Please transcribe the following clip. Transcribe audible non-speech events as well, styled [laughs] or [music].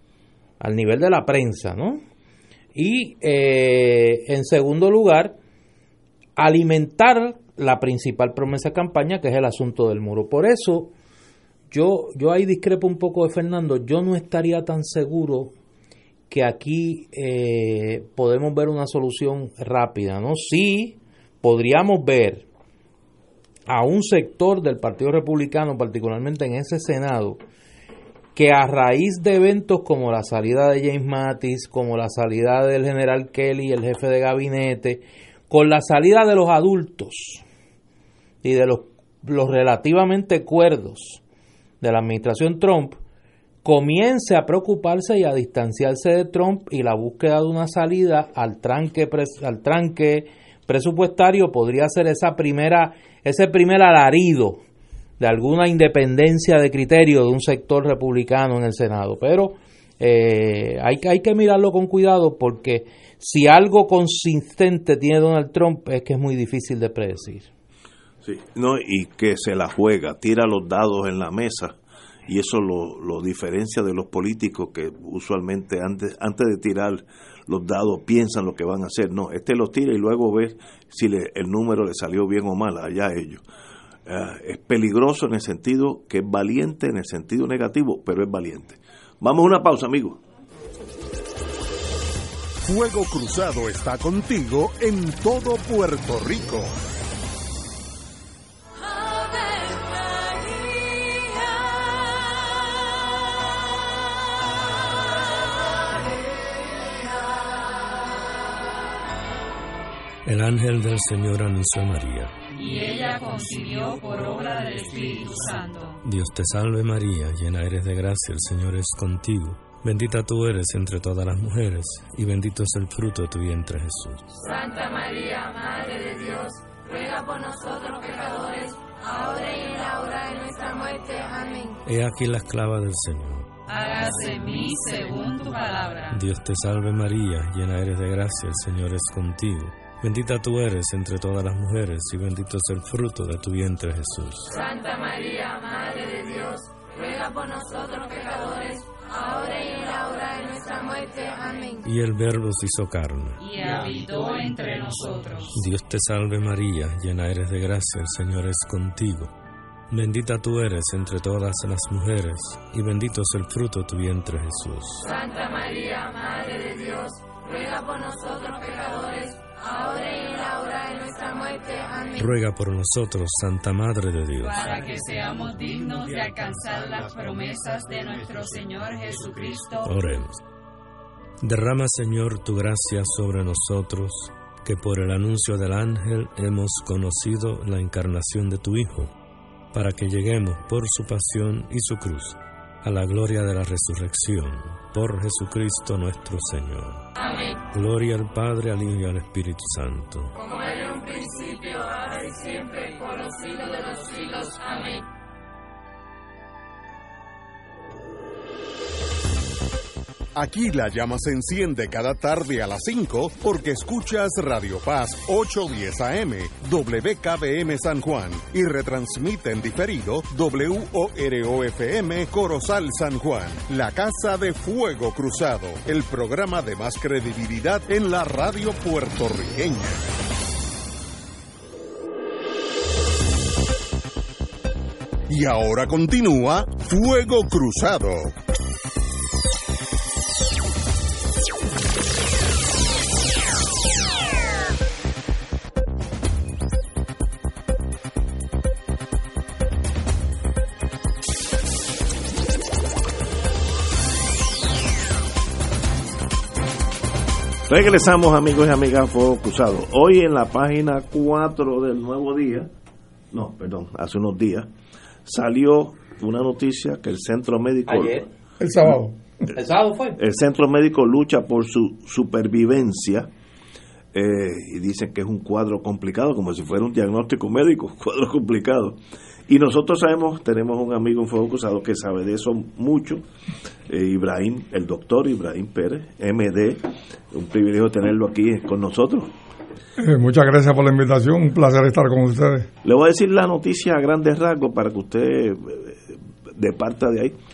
al nivel de la prensa, ¿no? Y eh, en segundo lugar, alimentar la principal promesa de campaña, que es el asunto del muro. Por eso, yo, yo ahí discrepo un poco de Fernando, yo no estaría tan seguro que aquí eh, podemos ver una solución rápida, ¿no? Sí, podríamos ver a un sector del Partido Republicano, particularmente en ese Senado, que a raíz de eventos como la salida de James Mattis, como la salida del general Kelly, el jefe de gabinete, con la salida de los adultos y de los, los relativamente cuerdos de la administración Trump, comience a preocuparse y a distanciarse de Trump y la búsqueda de una salida al tranque, al tranque presupuestario podría ser esa primera, ese primer alarido de alguna independencia de criterio de un sector republicano en el Senado. Pero eh, hay, hay que mirarlo con cuidado porque si algo consistente tiene Donald Trump es que es muy difícil de predecir. Sí, no, y que se la juega, tira los dados en la mesa y eso lo, lo diferencia de los políticos que usualmente antes, antes de tirar los dados piensan lo que van a hacer. No, este los tira y luego ve si el número le salió bien o mal, allá ellos. Uh, es peligroso en el sentido que es valiente, en el sentido negativo, pero es valiente. Vamos a una pausa, amigos. Fuego Cruzado está contigo en todo Puerto Rico. El ángel del Señor anunció a María. Y ella concibió por obra del Espíritu Santo. Dios te salve María, llena eres de gracia, el Señor es contigo. Bendita tú eres entre todas las mujeres, y bendito es el fruto de tu vientre Jesús. Santa María, Madre de Dios, ruega por nosotros pecadores, ahora y en la hora de nuestra muerte. Amén. He aquí la esclava del Señor. Hágase en mí según tu palabra. Dios te salve María, llena eres de gracia, el Señor es contigo. Bendita tú eres entre todas las mujeres y bendito es el fruto de tu vientre Jesús. Santa María, Madre de Dios, ruega por nosotros pecadores, ahora y en la hora de nuestra muerte. Amén. Y el Verbo se hizo carne. Y habitó entre nosotros. Dios te salve María, llena eres de gracia, el Señor es contigo. Bendita tú eres entre todas las mujeres y bendito es el fruto de tu vientre Jesús. Santa María, Madre de Dios, ruega por nosotros pecadores, Ruega por nosotros, Santa Madre de Dios. Para que seamos dignos de alcanzar las promesas de nuestro Señor Jesucristo. Oremos. Derrama, Señor, tu gracia sobre nosotros, que por el anuncio del ángel hemos conocido la encarnación de tu Hijo, para que lleguemos por su pasión y su cruz a la gloria de la resurrección, por Jesucristo nuestro Señor. Amén. Gloria al Padre, al Hijo y al Espíritu Santo. Como era en un principio, ahora y siempre, por los siglos de los siglos. Amén. Aquí la llama se enciende cada tarde a las 5 porque escuchas Radio Paz 810 AM, WKBM San Juan y retransmite en diferido WOROFM Corozal San Juan, la Casa de Fuego Cruzado, el programa de más credibilidad en la radio puertorriqueña. Y ahora continúa Fuego Cruzado. Regresamos amigos y amigas Fuego Cruzado. Hoy en la página 4 del Nuevo Día, no, perdón, hace unos días, salió una noticia que el centro médico... Ayer. El sábado. El sábado fue. El centro médico lucha por su supervivencia eh, y dicen que es un cuadro complicado, como si fuera un diagnóstico médico, [laughs] cuadro complicado. Y nosotros sabemos, tenemos un amigo en Fuego Cruzado que sabe de eso mucho, eh, Ibrahim, el doctor Ibrahim Pérez, MD, un privilegio tenerlo aquí con nosotros. Eh, muchas gracias por la invitación, un placer estar con ustedes. Le voy a decir la noticia a grandes rasgos para que usted eh, de parte de ahí.